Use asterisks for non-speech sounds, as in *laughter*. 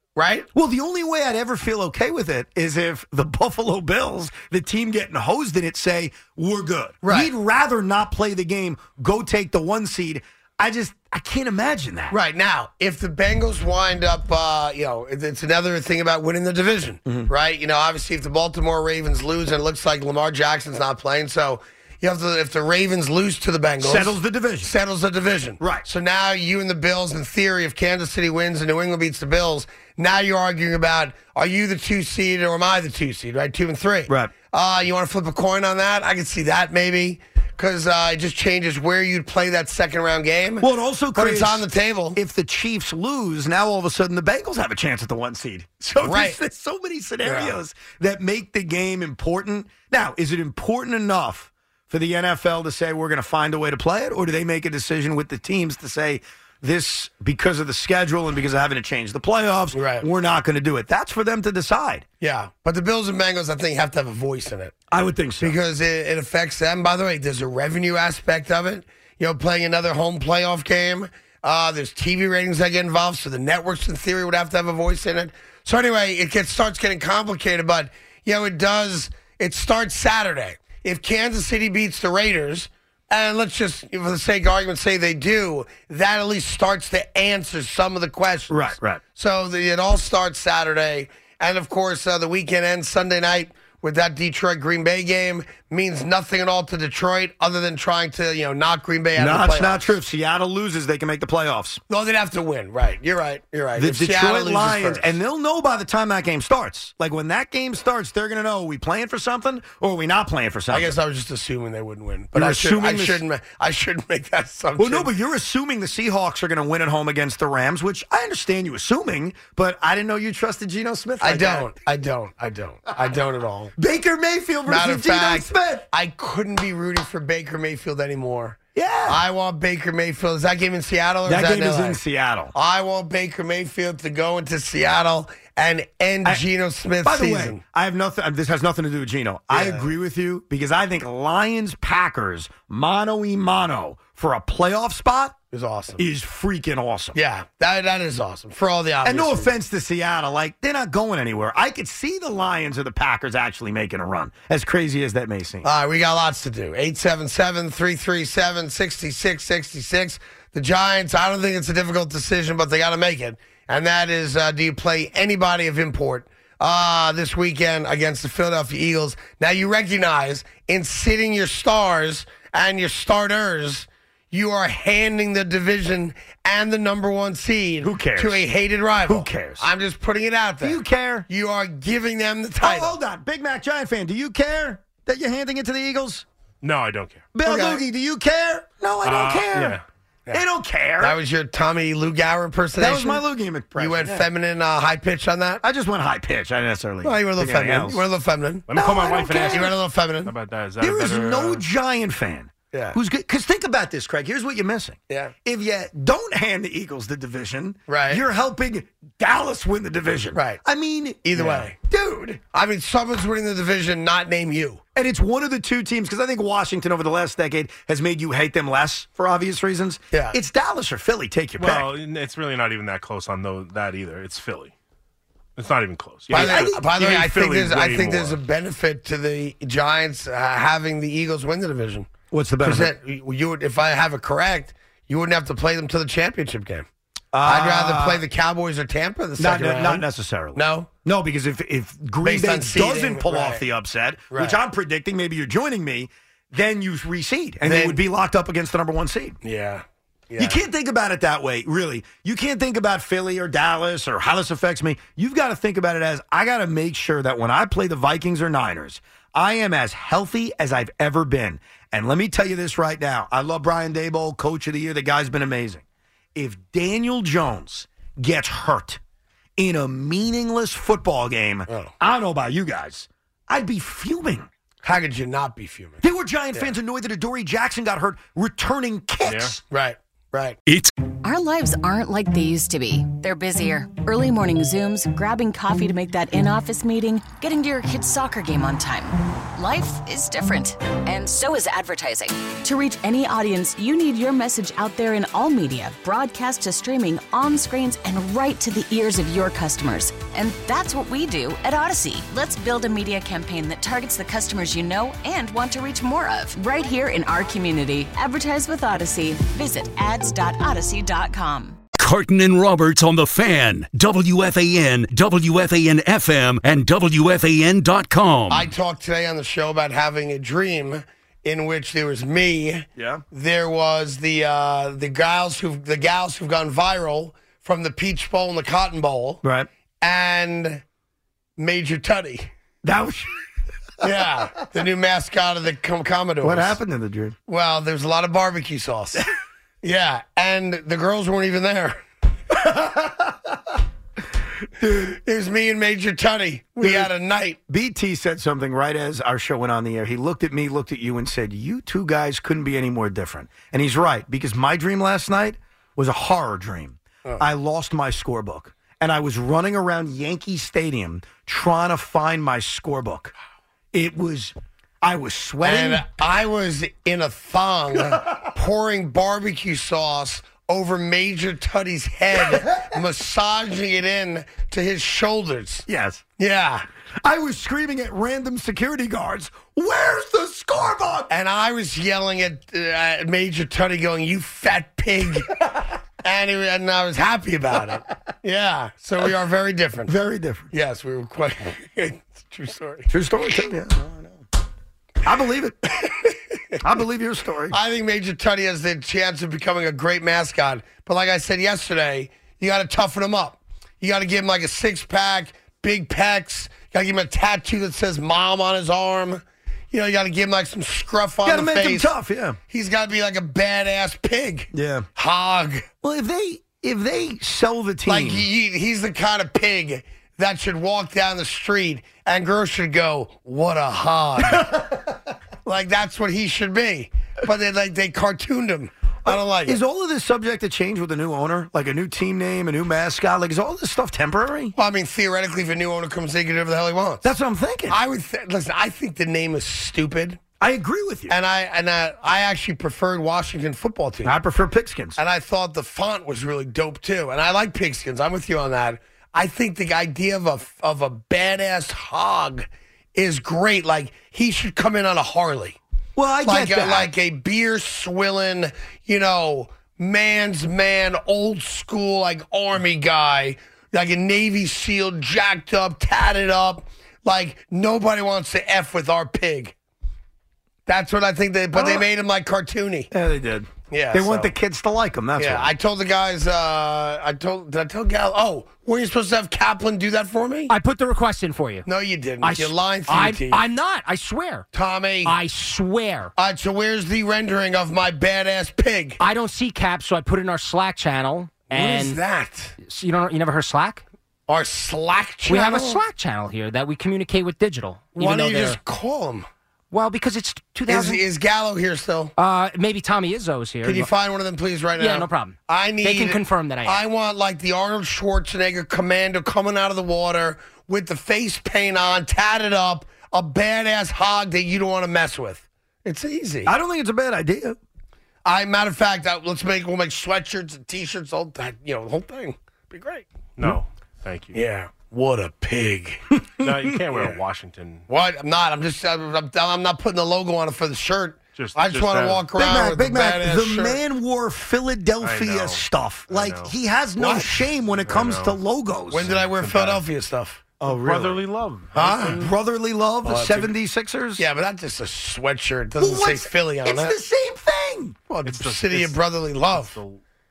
Right? well, the only way I'd ever feel okay with it is if the *laughs* Buffalo Bills, the team getting hosed in it, say, we're good. Right. We'd rather not play the game, go take the one seed. I just, I can't imagine that. Right now, if the Bengals wind up, uh, you know, it's it's another thing about winning the division, right? You know, obviously, if the Baltimore Ravens lose, and it looks like Lamar Jackson's not playing, so you have to, if the Ravens lose to the Bengals, Settles the division. settles the division, Right. So now you and the Bills, in theory, if Kansas City wins and New England beats the Bills, now you're arguing about are you the two seed or am I the two seed, right? Two and three, Right. Uh, you want to flip a coin on that? I can see that maybe. Because uh, it just changes where you'd play that second round game. Well, it also but creates it's on the table. If the Chiefs lose, now all of a sudden the Bengals have a chance at the one seed. *laughs* So there's- Right. there's, so many scenarios that make the game important. Now, is it important enough for the NFL to say we're going to find a way to play it, or do they make a decision with the teams to say this because of the schedule and because of having to change the playoffs, Right. we're not going to do it? That's for them to decide. Yeah, but the Bills and Bengals, I think, have to have a voice in it I would think so. because it, it affects them. By the way, there's a revenue aspect of it. You know, playing another home playoff game. Uh, there's TV ratings that get involved, so the networks, in theory, would have to have a voice in it. So anyway, it gets starts getting complicated, but you know, it does. It starts Saturday. If Kansas City beats the Raiders, and let's just, for the sake of argument, say they do, that at least starts to answer some of the questions. Right, right. So the, it all starts Saturday, and of course uh, the weekend ends Sunday night with that Detroit Green Bay game. Means nothing at all to Detroit other than trying to you know knock Green Bay out no, of the playoffs. it's not true. If Seattle loses, they can make the playoffs. No, they'd have to win. Right, you're right. You're right. the If Seattle Detroit loses Lions, first. and they'll know by the time that game starts. Like when that game starts, they're going to know: are we playing for something or are we not playing for I something? guess I was just assuming they wouldn't win, but You're I, should, assuming I this- shouldn't. ma- I shouldn't make that assumption. Well, no, but you're assuming the Seahawks are going to win at home against the Rams, which I understand you assuming, but I didn't know you trusted Geno Smith. I like that. don't. I don't. I don't. I don't at *laughs* all. Baker Mayfield Matter versus of Geno fact, Smith. I couldn't be rooting for Baker Mayfield anymore. Yeah. I want Baker Mayfield. Is that game in Seattle? Or that is game is LA? in Seattle. I want Baker Mayfield to go into Seattle and end Geno Smith's By the season. way, I have nothing. This has nothing to do with Gino. I agree with you because I think Lions Packers mano e mano for a playoff spot it was awesome. is freaking awesome. Yeah, that, that is awesome for all the obvious. And no reasons. offense to Seattle, like they're not going anywhere. I could see the Lions or the Packers actually making a run, as crazy as that may seem. All right, we got lots to do. 877 337 6666. The Giants, I don't think it's a difficult decision, but they got to make it. And that is uh, do you play anybody of import uh, this weekend against the Philadelphia Eagles? Now, you recognize in sitting your stars and your starters, you are handing the division and the number one seed Who cares? to a hated rival. Who cares? I'm just putting it out there. do you care? You are giving them the Oh, title. hold on, Big Mac Giant fan. Do you care that you're handing it to the Eagles? No, I don't care. Bill Okay. Doogie, do you care? No, I don't Uh, care. yeah. They don't care. That was your Tommy Lou Gower impersonation. That was my Lou Game impression. You went Yeah. feminine, uh, high pitch on that. I just went high pitch. I didn't necessarily. Well, you were a little think anything feminine. else. You were a little feminine. Let me No, call my I wife don't and ask You care. were her. a little How feminine. about that? Is that There a is better, no uh, Giant fan Yeah. who's good. Because think about this, Craig. Here's what you're missing. Yeah. If you don't hand the Eagles the division, Right. you're helping Dallas win the division. Right. I mean, Either way. Dude. I mean, someone's winning the division, not name you. And it's one of the two teams, because I think Washington over the last decade has made you hate them less for obvious reasons. Yeah. It's Dallas or Philly. Take your pick. Well, it's really not even that close on though that either. It's Philly. It's not even close. You By hate the, Phil- by the you way, hate I think Philly there's, I way think there's a more. benefit to the Giants uh, having the Eagles win the division. What's the Because benefit? that you would, if I have it correct, you wouldn't have to play them to the championship game. I'd rather play the Cowboys or Tampa the Ah. Not, second not round. necessarily. No? No, because if, if Green Based Bay on seeding, doesn't pull right. off the upset, Right. which I'm predicting, maybe you're joining me, then you reseed. And Then- they would be locked up against the number one seed. Yeah. yeah. You can't think about it that way, really. You can't think about Philly or Dallas or how this affects me. You've got to think about it as I got to make sure that when I play the Vikings or Niners, I am as healthy as I've ever been. And let me tell you this right now. I love Brian Dable, coach of the year. The guy's been amazing. If Daniel Jones gets hurt in a meaningless football game, Oh. I don't know about you guys. I'd be fuming. How could you not be fuming? There were Giant fans annoyed that Adoree Jackson got hurt returning kicks. Right, right. Our lives aren't like they used to be. They're busier. Early morning Zooms, grabbing coffee to make that in office meeting, getting to your kid's soccer game on time. Life is different, and so is advertising. To reach any audience, you need your message out there in all media, broadcast to streaming, on screens, and right to the ears of your customers. And that's what we do at Odyssey. Let's build a media campaign that targets the customers you know and want to reach more of right here in our community. Advertise with Odyssey. Visit ads.odyssey.com. Carton and Roberts on the fan, WFAN, WFAN FM, and WFAN.com. I talked today on the show about having a dream in which there was me. Yeah. There was the uh, the gals who the gals who've gone viral from the Peach Bowl and the Cotton Bowl, Right. and Major Tutty. That was Yeah, the new mascot of the Com- Commodores. what happened in the dream. Well, there's a lot of barbecue *laughs* sauce. yeah, and the girls weren't even there. Dude, it was me and Major Tutty. We had a night. BT said something right as our show went on the air. He looked at me, looked at you, and said, You two guys couldn't be any more different. And he's right, because my dream last night was a horror dream. I lost my scorebook, and I was running around Yankee Stadium trying to find my scorebook. It was, I was sweating. And I was in a thong pouring barbecue sauce over Major Tutty's head, massaging it in to his shoulders. yes. Yeah. I was screaming at random security guards, Where's the scorebook? And I was yelling at, uh, at Major Tutty, going, "You fat pig!" and, it, and I was happy about it. Yeah. So we are very different. *laughs* Very different. Yes, we were quite. *laughs* It's a True story. True story, too. Yeah, I know. I believe it. I believe *laughs* your story. I think Major Tutty has the chance of becoming a great mascot. But like I said yesterday, you got to toughen him up. You got to give him like a six pack, big pecs. You got to give him a tattoo that says "Mom" on his arm. You know, you got to give him like some scruff on Got to the make face. them tough, yeah. He's got to be like a badass pig. Yeah. Hog. Well, if they if they sell the team, Like he, he's the kind of pig that should walk down the street and girls should go, "What a *laughs* hog!" like that's what he should be. But they like they cartooned him. I don't like is it. all of this subject to change with a new owner, like a new team name, a new mascot? Like, is all this stuff temporary? Well, I mean, theoretically, if a new owner comes in, he can do whatever the hell he wants. That's what I'm thinking. I, I would th- listen. I think the name is stupid, agree with you. and I and I, I actually preferred Washington football team. I prefer pigskins. and I thought the font was really dope too. And I like pigskins. I'm with you on that. I think the idea of a of a badass hog is great. Like he should come in on a Harley, well, I like get a, that. like a beer swilling, you know, man's man, old school like army guy, like a Navy SEAL, jacked up, tatted up. Like nobody wants to f with our pig. That's what I think they. But they made him like cartoony. yeah, they did. Yeah, they want so- the kids to like them. That's Yeah, what. I told the guys. Uh, I told. Did I tell Gal? Oh, were you supposed to have Kaplan do that for me? I put the request in for you. no, you didn't. I You're s- lying through your I'm, teeth. I'm not. I swear. Tommy. I swear. All right, so where's the rendering of my badass pig? I don't see caps, so I put it in our Slack channel. And what is that? you don't. You never heard Slack? Our Slack channel. We have a Slack channel here that we communicate with digital. Why even though don't you they're- just call him? well, because it's Is 2000. is Gallo here still? uh, maybe Tommy Izzo's here. Can you find one of them, please, right now? Yeah, no problem. I need. They can confirm that I am. I want like the Arnold Schwarzenegger commando coming out of the water with the face paint on, tatted up, a badass hog that you don't want to mess with. It's easy. I don't think it's a bad idea. I matter of fact, I, let's make we'll make sweatshirts and t-shirts, all that you know, the whole thing. Be great. No, thank you. Yeah. What a pig. No, you can't wear a Washington. what? I'm not. I'm just. I'm, I'm, I'm not putting the logo on it for the shirt. Just- I just, just want to that. walk Big around Mac, with Big a Mac, badass the shirt. man wore I know. Philadelphia stuff. I Like know. he has no What? shame when it comes to know. logos. When did I wear Philadelphia stuff? oh, really? Brotherly love. Huh? Ah. Brotherly love, that's a- 76ers? Yeah, but that's just a sweatshirt. It Well, doesn't say what's- Philly on it's it. the same thing. well, it's the the- city it's- of brotherly love. So